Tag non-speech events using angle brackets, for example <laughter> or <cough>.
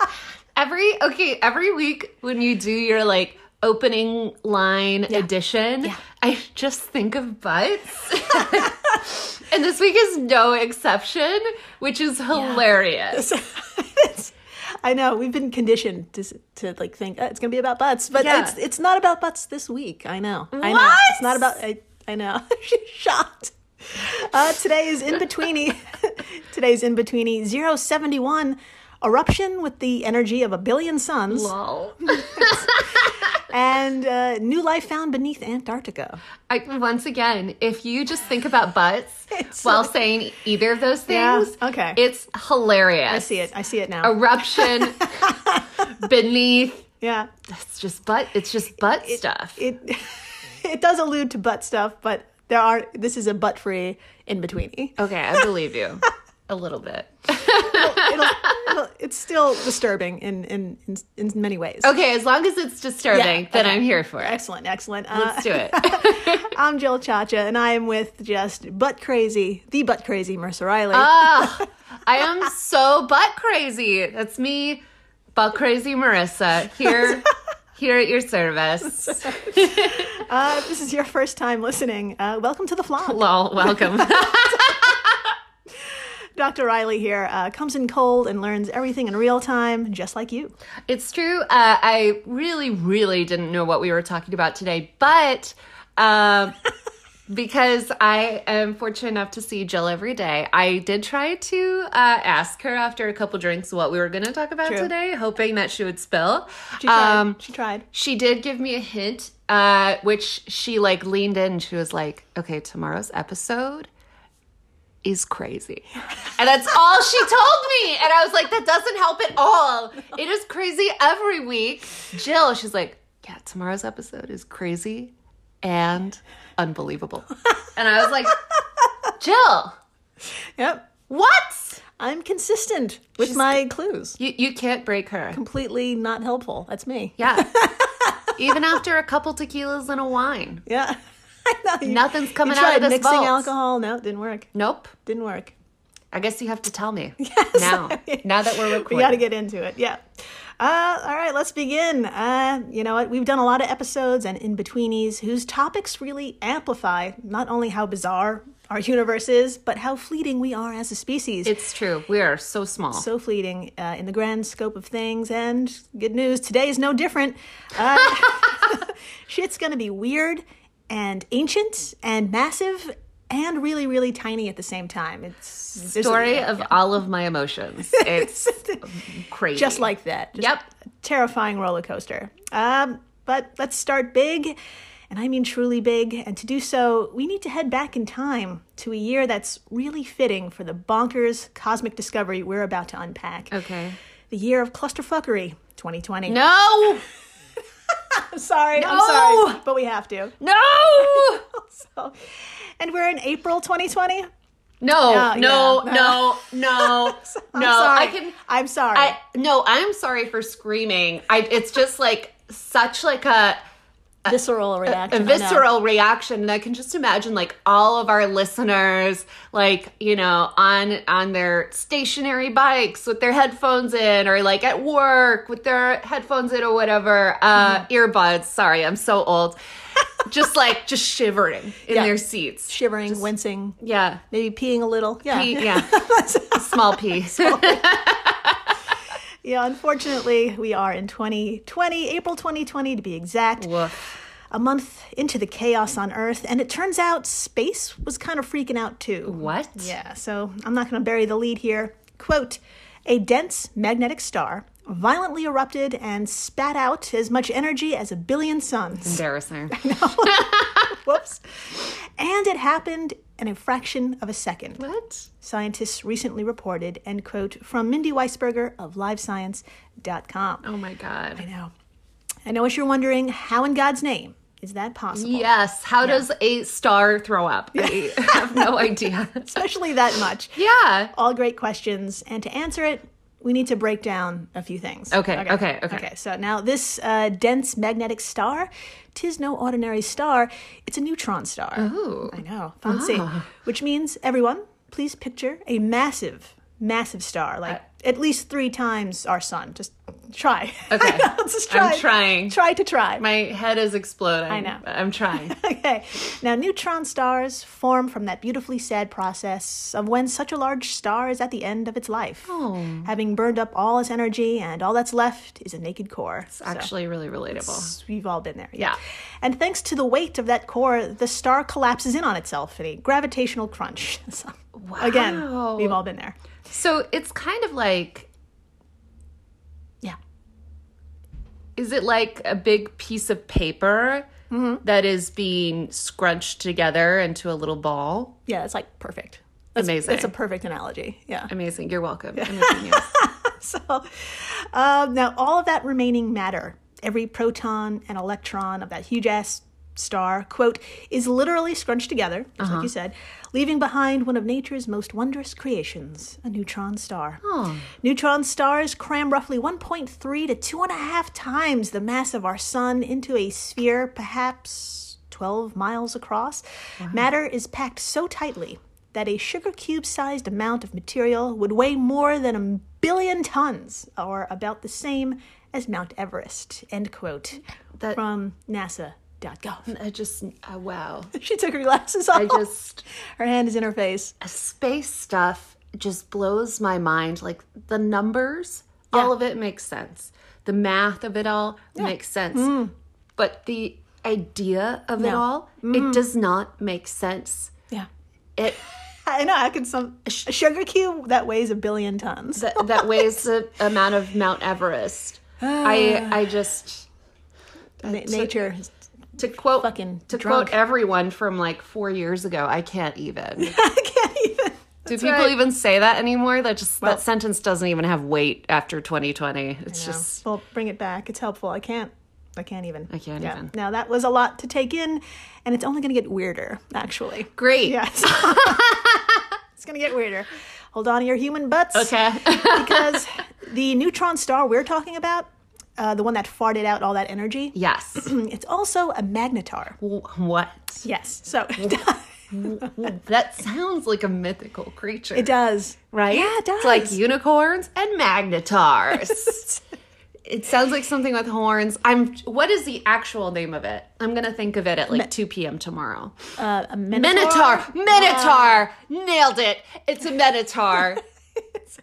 every okay, every week when you do your like opening line edition, I just think of butts. <laughs> and this week is no exception, which is hilarious. <laughs> It's- I know we've been conditioned to, s- to like think "Oh, it's going to be about butts, but Yeah. it's it's not about butts this week. I know. I know. What? It's not about. I, I know. <laughs> She's shocked. Uh, today is in betweeny. <laughs> Today's in betweeny 071 eruption with the energy of a billion suns Lol. and uh, new life found beneath Antarctica. I, once again, if you just think about butts <laughs> It's while like- saying either of those Yeah, things, okay. it's hilarious. I see it. I see it now. <laughs> Eruption beneath. yeah. It's just butt. It's just butt stuff. It <laughs> it does allude to butt stuff, but there are this is a butt free in betweeny. okay, I believe you <laughs> a little bit. it'll, it'll, it's still disturbing in, in, in, in many ways. Okay, as long as it's disturbing, Yeah, then okay. I'm here for it. Excellent, excellent. Uh, Let's do <laughs> it. I'm Jill Chacha, and I am with just butt crazy, the butt crazy Mercer Riley. Ah, I am so butt crazy. That's me, butt crazy Marissa <laughs> here, here at your service. Uh, if this is your first time listening, uh, welcome to the flock. <laughs> Lol, welcome. Dr. Riley here uh, comes in cold and learns everything in real time, just like you. It's true. Uh, I really, really didn't know what we were talking about today, but <laughs> um, because I am fortunate enough to see Jill every day, I did try to uh, ask her after a couple drinks what we were going to talk about True. today, hoping that she would spill. She tried. Um, she tried. she did give me a hint, uh, which she like leaned in. She was like, "Okay, tomorrow's episode." Is <laughs> crazy. And that's all she told me. And I was like, that doesn't help at all. It is crazy every week. Jill, she's like, yeah, tomorrow's episode is crazy and unbelievable. And I was like, Jill, Yep. what? I'm consistent with my clues. You, you can't break her. Completely not helpful. That's me. <laughs> Yeah. Even after a couple tequilas and a wine. Yeah. <laughs> I know you- Nothing's coming you out of tried this mixing vault. alcohol. No, didn't work. Nope. Didn't work. I guess you have to <laughs> tell me now. Now that we're recording, We got to get into it. Yeah. Uh, all right, let's begin. Uh, you know what? We've done a lot of episodes and in betweenies whose topics really amplify not only how bizarre our universe is, but how fleeting we are as a species. it's true. We are so small. so fleeting uh, in the grand scope of things. And good news, today is no different. Uh, <laughs> shit's gonna be weird and ancient and massive and really, really tiny at the same time. It's there's a- Story of all of <laughs> my emotions. It's crazy. just like that. Just Yep. a Terrifying roller coaster. Um, but let's start big, and I mean truly big. And to do so, we need to head back in time to a year that's really fitting for the bonkers cosmic discovery we're about to unpack. Okay. The year of clusterfuckery, 2020. No, I'm sorry. I'm No! sorry. But we have to. <laughs> no, So, and we're in April 2020. no, no, no, yeah. <laughs> no, no. I'm sorry. I can. I'm sorry. I no. I'm sorry for screaming. I. It's just like such like a visceral reaction. a I know. uh, visceral reaction and i can just imagine like all of our listeners like you know on on their stationary bikes with their headphones in or like at work with their headphones in or whatever uh earbuds sorry i'm so old just like just shivering in Yeah. their seats Shivering, wincing, yeah maybe peeing a little. Yeah. <laughs> P- yeah small p <laughs> Yeah, unfortunately, we are in 2020, April 2020 to be exact, Woof. a month into the chaos on Earth, and it turns out space was kind of freaking out too. what Yeah, so I'm not going to bury the lead here. Quote A dense magnetic star violently erupted and spat out as much energy as a billion <laughs> suns. embarrassing Whoops. And it happened in a fraction of a second what scientists recently reported, end quote, from Mindy Weisberger of LiveScience.com. oh my god I know. I know what you're wondering. How in God's name is that possible? yes how does a star throw up i <laughs> have no idea <laughs> Especially that much. yeah All great questions. And to answer it, we need to break down a few things. Okay, okay, okay. so now this uh, dense magnetic star, tis no ordinary star, it's a neutron star. Ooh. I know, fancy. Ah. Which means, everyone, please picture a massive, massive star, like at least three times our sun. Just try. <laughs> Okay. I know, just try. I'm trying. Try to try. My head is exploding. I know. I'm <laughs> trying. Okay. Now, neutron stars form from that beautifully sad process of when such a large star is at the end of its life, Oh. having burned up all its energy, and all that's left is a naked core. So, Actually, really relatable. we've all been there. Yeah. And thanks to the weight of that core, the star collapses in on itself in a gravitational crunch. <laughs> So, Again, Wow. we've all been there. So it's kind of like Yeah. Is it like a big piece of paper Mm-hmm. that is being scrunched together into a little ball? Yeah, it's like perfect. That's, Amazing. That's a perfect analogy. Yeah. Amazing. You're welcome. <laughs> Amazing news. So, um, now all of that remaining matter, every proton and electron of that huge ass star, quote, is literally scrunched together, just like you said, leaving behind one of nature's most wondrous creations, a neutron star. Neutron stars cram roughly 1.3 to two and a half times the mass of our sun into a sphere, perhaps 12 miles across. Matter is packed so tightly that a sugar cube sized amount of material would weigh more than a billion tons, or about the same as Mount Everest. End quote. That- From NASA.gov. I just, uh, wow. <laughs> She took her glasses off. I just, her hand is in her face. space stuff just blows my mind. Like the numbers, all of it makes sense. The math of it all makes sense. But the idea of it No. all, it does not make sense. Yeah. It I know, I can some a sh- a sugar cube that weighs a billion tons. that, that weighs the amount of Mount Everest. I I just Na- nature. is- to quote Fucking to drunk. quote everyone from like four years ago. I can't even. <laughs> I can't even. Do people right. even say that anymore? That just that sentence doesn't even have weight after 2020. It's No. just well bring it back it's helpful i can't i can't even i can't even. now that was a lot to take in and it's only going to get weirder <laughs> actually great. yes <laughs> it's going to get weirder hold on to your human butts <laughs> Okay. <laughs> because the neutron star we're talking about uh, the one that farted out all that energy mm, yes. it's also a magnetar W- what? yes so <laughs> That sounds like a mythical creature. it does right? yeah it does It's like unicorns <laughs> and magnetars. it sounds like something with horns. I'm. What is the actual name of it? I'm gonna think of it at like 2 p.m. tomorrow. uh, a minotaur, <laughs> Minotaur. Minotaur. Nailed it. It's <laughs> a minotaur.